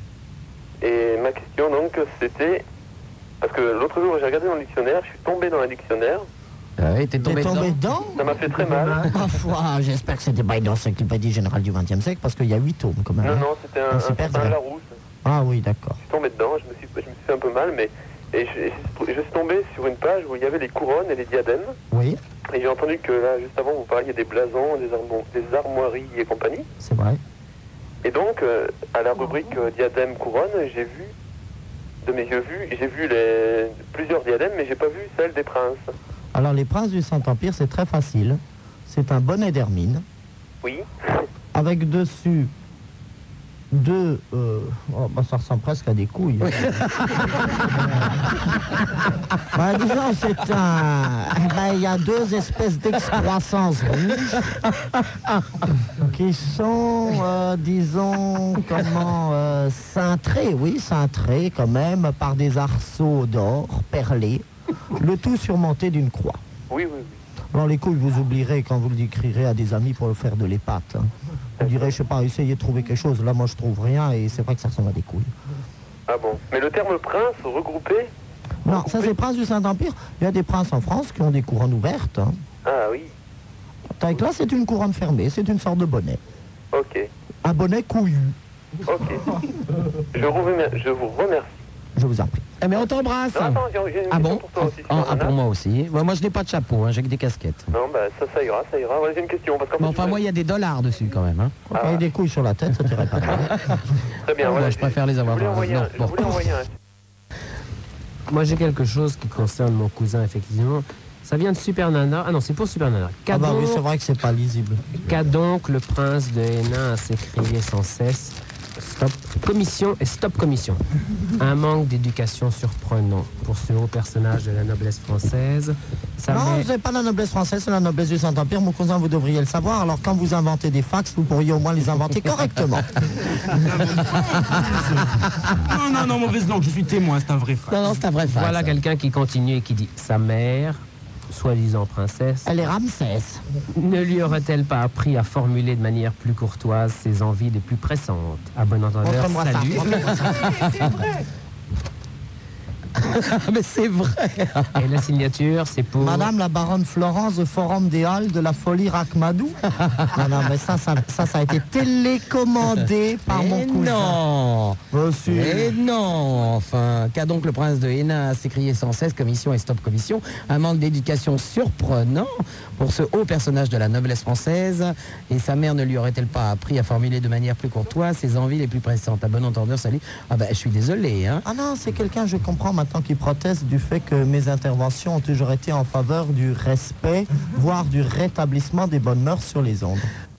Et ma question donc c'était. Parce que l'autre jour j'ai regardé dans le dictionnaire, je suis tombé dans un dictionnaire, Ah oui, t'es tombé, T'es tombé dedans. dedans ça m'a fait très mal. Ma foi, Bah, ah, j'espère que c'était pas une encyclopédie générale du XXe siècle parce qu'il y a huit tomes quand même. Non, hein. non, c'était On un, s'y un, perd, certain hein. Larousse. Ah oui, d'accord. Je suis tombé dedans, je me suis, je me suis fait un peu mal, mais et je, je- je suis tombé sur une page où il y avait les couronnes et les diadèmes. Oui, Et j'ai entendu que là, juste avant, vous parliez des blasons, des, armo- des armoiries et compagnie. c'est vrai. Et donc, euh, à la rubrique euh, diadème couronne, j'ai vu, de mes yeux vus, j'ai vu les, plusieurs diadèmes, mais j'ai pas vu celle des princes. Alors les princes du Saint-Empire, c'est très facile. C'est un bonnet d'hermine Oui. avec dessus deux... euh, oh, bah, ça ressemble presque à des couilles. Bah, disons, c'est un... eh ben, Il y a deux espèces d'excroissances rouges qui sont, euh, disons, comment, euh, cintrées, oui, cintrées quand même, par des arceaux d'or perlés, le tout surmonté d'une croix. Oui, oui, oui. Bon, les couilles, vous oublierez quand vous le décrirez à des amis pour le faire de les pattes. hein. Vous direz, je sais pas, essayez de trouver quelque chose. Là, moi, je trouve rien et c'est vrai que ça ressemble à des couilles. Ah bon. Mais le terme prince regroupé Non, ça, c'est prince du Saint-Empire. Il y a des princes en France qui ont des couronnes ouvertes. hein. Ah oui, Tandis que là, c'est une couronne fermée, c'est une sorte de bonnet. ok. Un bonnet couillu, Ok. je, vous remer- je vous remercie. je vous en prie. Eh mais on t'embrasse. Non, attends, j'ai j'ai une Ah question bon pour toi aussi. Ah, ah, Superman. pour moi aussi. Moi, moi, je n'ai pas de chapeau, hein, j'ai que des casquettes. Non, bah ça, ça ira, ça ira. Ouais, j'ai une question. Parce qu'en Bon, fait, je enfin, moi, il y a des dollars dessus quand même. hein. Quand il y a des couilles sur la tête, ça tirait pas mal. voulais- Ah. Très bien, Moi, voilà. je préfère les Je avoir voulais dans envoyer non, un. Je bon. voulais envoyer un. Moi, j'ai quelque chose qui concerne mon cousin, effectivement. Ça vient de Super Nana. Ah non, c'est pour Super Nana. Ah bah Cadon- oui, c'est vrai que c'est pas lisible. Qu'a donc le prince de Hénin à s'écrier sans cesse Stop commission et stop commission. Un manque d'éducation surprenant pour ce haut personnage de la noblesse française. Ça non, met- c'est pas la noblesse française, c'est la noblesse du Saint-Empire. Mon cousin, vous devriez le savoir. Alors, quand vous inventez des fax, vous pourriez au moins les inventer correctement. Non, non, non, mauvaise langue, je suis témoin, c'est un vrai frère. Non, non, c'est un vrai fax. voilà quelqu'un qui continue et qui dit sa mère, soi-disant princesse, Elle est Ramsès. ne lui aurait-elle pas appris à formuler de manière plus courtoise ses envies les plus pressantes À bon entendeur, Montre-moi ça. salut. montre-moi ça. Mais c'est vrai. Et la signature, c'est pour Madame la baronne Florence, de Forum des Halles de la folie Rachmadou. Ah non, non, mais ça, ça, ça, ça a été télécommandé par mon Mais cousin. Oh. non Monsieur. Mais Eh non Enfin, qu'a donc le prince de Hénin à s'écrier sans cesse commission et stop commission Un manque d'éducation surprenant pour ce haut personnage de la noblesse française. Et sa mère ne lui aurait-elle pas appris à formuler de manière plus courtoise ses envies les plus pressantes À bon entendeur, salut. Ah ben, je suis désolé, hein. Ah non, c'est quelqu'un, je comprends maintenant, qui proteste du fait que mes interventions ont toujours été en faveur du respect, voire du rétablissement des bonnes mœurs sur les ondes.